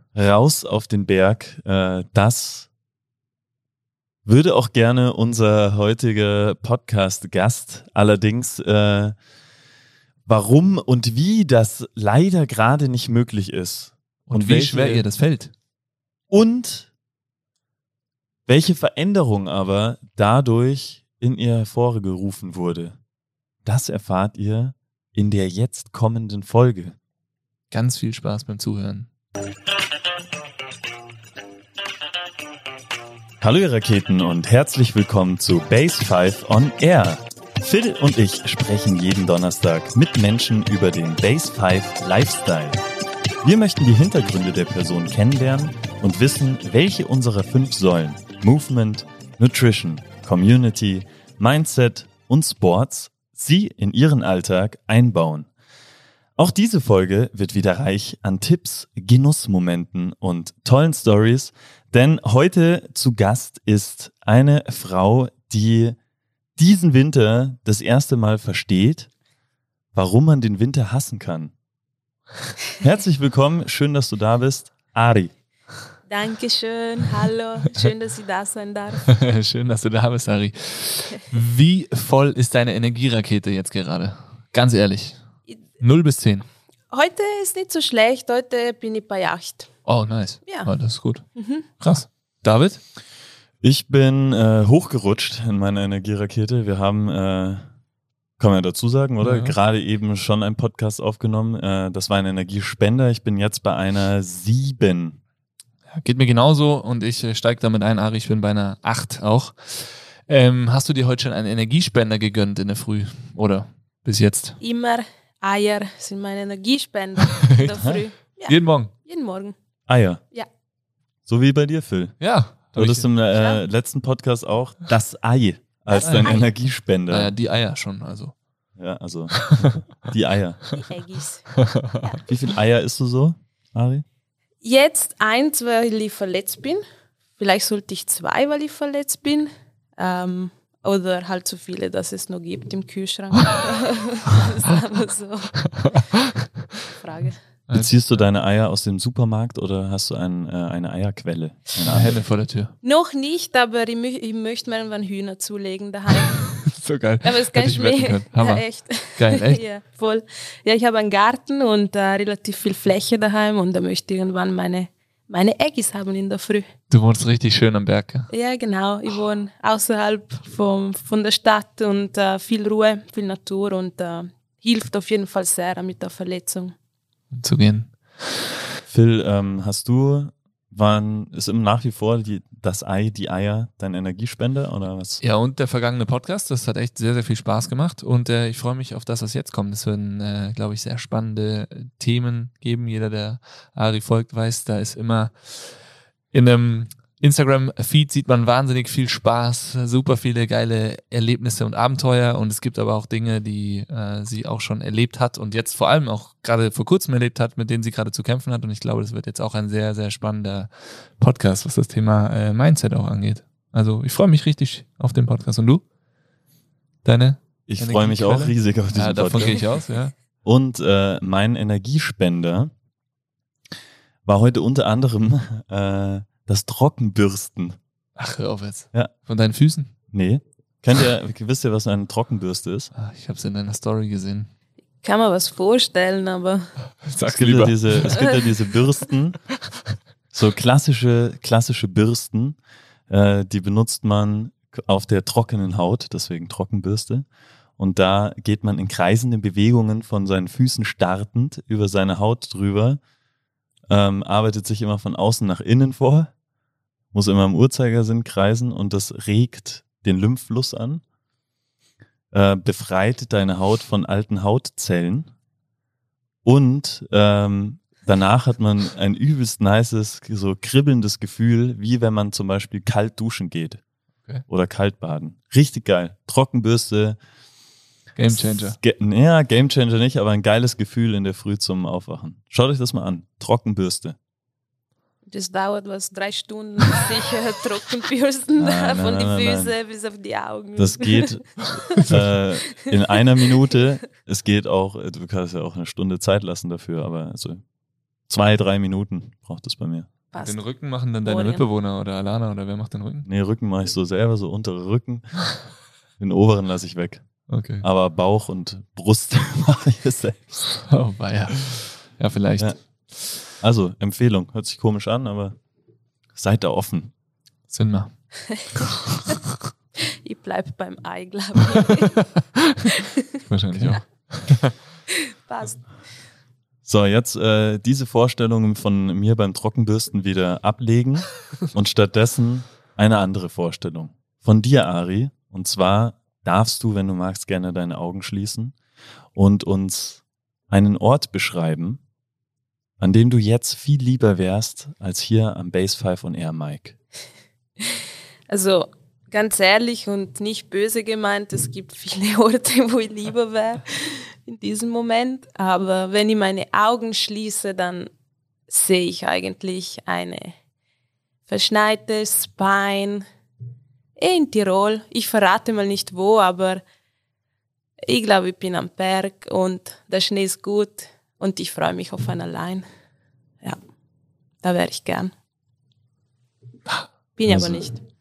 Raus auf den Berg. Äh, das würde auch gerne unser heutiger Podcast-Gast. Allerdings, äh, warum und wie das leider gerade nicht möglich ist. Und, und wie schwer ihr das fällt. Und welche Veränderung aber dadurch in ihr hervorgerufen wurde. Das erfahrt ihr in der jetzt kommenden Folge. Ganz viel Spaß beim Zuhören. Hallo ihr Raketen und herzlich willkommen zu Base 5 on Air. Phil und ich sprechen jeden Donnerstag mit Menschen über den Base 5 Lifestyle. Wir möchten die Hintergründe der Person kennenlernen und wissen, welche unserer fünf Säulen Movement, Nutrition, Community, Mindset und Sports sie in ihren Alltag einbauen. Auch diese Folge wird wieder reich an Tipps, Genussmomenten und tollen Stories, denn heute zu Gast ist eine Frau, die diesen Winter das erste Mal versteht, warum man den Winter hassen kann. Herzlich willkommen, schön, dass du da bist, Ari. Dankeschön, hallo, schön, dass ich da sein darf. schön, dass du da bist, Ari. Wie voll ist deine Energierakete jetzt gerade? Ganz ehrlich. 0 bis 10. Heute ist nicht so schlecht, heute bin ich bei 8. Oh, nice. Ja. Oh, das ist gut. Mhm. Krass. David? Ich bin äh, hochgerutscht in meiner Energierakete. Wir haben, äh, kann man ja dazu sagen, oder? Ja. Gerade eben schon einen Podcast aufgenommen. Äh, das war ein Energiespender. Ich bin jetzt bei einer 7. Geht mir genauso und ich äh, steige damit ein, Ari, ich bin bei einer 8 auch. Ähm, hast du dir heute schon einen Energiespender gegönnt in der Früh? Oder bis jetzt? Immer Eier sind meine Energiespender in der Früh. Ja. Jeden Morgen? Jeden Morgen. Eier? Ja. So wie bei dir, Phil. Ja. Du hattest im äh, letzten Podcast auch das Ei als dein Ei. Energiespender. Naja, die Eier schon, also. Ja, also die Eier. Die Eggis. Ja. Wie viele Eier isst du so, Ari? Jetzt eins, weil ich verletzt bin. Vielleicht sollte ich zwei, weil ich verletzt bin. Ähm, oder halt so viele, dass es noch gibt im Kühlschrank. das ist aber so. Frage. Beziehst du deine Eier aus dem Supermarkt oder hast du ein, äh, eine Eierquelle? Eine Henne vor der Tür. Noch nicht, aber ich, ich möchte mir irgendwann Hühner zulegen daheim. so geil. Aber es ist ganz schwer. Ja, echt. Geil, echt? ja, voll. Ja, ich habe einen Garten und äh, relativ viel Fläche daheim und da möchte ich irgendwann meine meine Eggis haben in der Früh. Du wohnst richtig schön am Berg. Ja, ja genau. Ich wohne außerhalb vom, von der Stadt und äh, viel Ruhe, viel Natur und äh, hilft auf jeden Fall sehr mit der Verletzung. Zu gehen. Phil, ähm, hast du waren, ist im nach wie vor die, das Ei, die Eier dein Energiespender oder was? Ja, und der vergangene Podcast, das hat echt sehr, sehr viel Spaß gemacht und äh, ich freue mich auf das, was jetzt kommt. Es werden, äh, glaube ich, sehr spannende Themen geben. Jeder, der Ari folgt, weiß, da ist immer in einem Instagram-Feed sieht man wahnsinnig viel Spaß, super viele geile Erlebnisse und Abenteuer und es gibt aber auch Dinge, die äh, sie auch schon erlebt hat und jetzt vor allem auch gerade vor kurzem erlebt hat, mit denen sie gerade zu kämpfen hat und ich glaube, das wird jetzt auch ein sehr, sehr spannender Podcast, was das Thema äh, Mindset auch angeht. Also ich freue mich richtig auf den Podcast und du? Deine? Ich freue mich auch riesig auf diesen ja, davon Podcast. gehe ich aus, ja. Und äh, mein Energiespender war heute unter anderem äh, das Trockenbürsten. Ach, hör auf jetzt. Ja. Von deinen Füßen? Nee. Kennt ihr, wisst ihr, was eine Trockenbürste ist? Ah, ich habe es in deiner Story gesehen. Kann man was vorstellen, aber. Sag's es, gibt lieber. Ja diese, es gibt ja diese Bürsten, so klassische, klassische Bürsten, äh, die benutzt man auf der trockenen Haut, deswegen Trockenbürste. Und da geht man in kreisenden Bewegungen von seinen Füßen startend über seine Haut drüber, ähm, arbeitet sich immer von außen nach innen vor muss immer im Uhrzeigersinn kreisen und das regt den Lymphfluss an, äh, befreit deine Haut von alten Hautzellen und ähm, danach hat man ein übelst nices, so kribbelndes Gefühl, wie wenn man zum Beispiel kalt duschen geht okay. oder kalt baden. Richtig geil. Trockenbürste. Game Changer. ja, Game Changer nicht, aber ein geiles Gefühl in der Früh zum Aufwachen. Schaut euch das mal an. Trockenbürste. Das dauert was, drei Stunden, sicher trocken bürsten Nein, von nein, die nein, nein, Füße bis auf die Augen. Das geht äh, in einer Minute. Es geht auch, du kannst ja auch eine Stunde Zeit lassen dafür, aber also zwei, drei Minuten braucht es bei mir. Passt. Den Rücken machen dann deine Orient. Mitbewohner oder Alana oder wer macht den Rücken? Nee, Rücken mache ich so selber, so untere Rücken. Den oberen lasse ich weg. Okay. Aber Bauch und Brust mache ich es selbst. Oh, weia. Ja, vielleicht. Ja. Also, Empfehlung. Hört sich komisch an, aber seid da offen. Sind wir. Ich bleibe beim Ei, glaube ich. Wahrscheinlich auch. Passt. So, jetzt äh, diese Vorstellungen von mir beim Trockenbürsten wieder ablegen und stattdessen eine andere Vorstellung. Von dir, Ari. Und zwar darfst du, wenn du magst, gerne deine Augen schließen und uns einen Ort beschreiben, an dem du jetzt viel lieber wärst als hier am Base 5 on Air Mic. Also ganz ehrlich und nicht böse gemeint, es gibt viele Orte, wo ich lieber wäre in diesem Moment. Aber wenn ich meine Augen schließe, dann sehe ich eigentlich eine verschneite Spine in Tirol. Ich verrate mal nicht wo, aber ich glaube, ich bin am Berg und der Schnee ist gut und ich freue mich auf ein Allein. Ja, da wäre ich gern. Bin ich Also- aber nicht.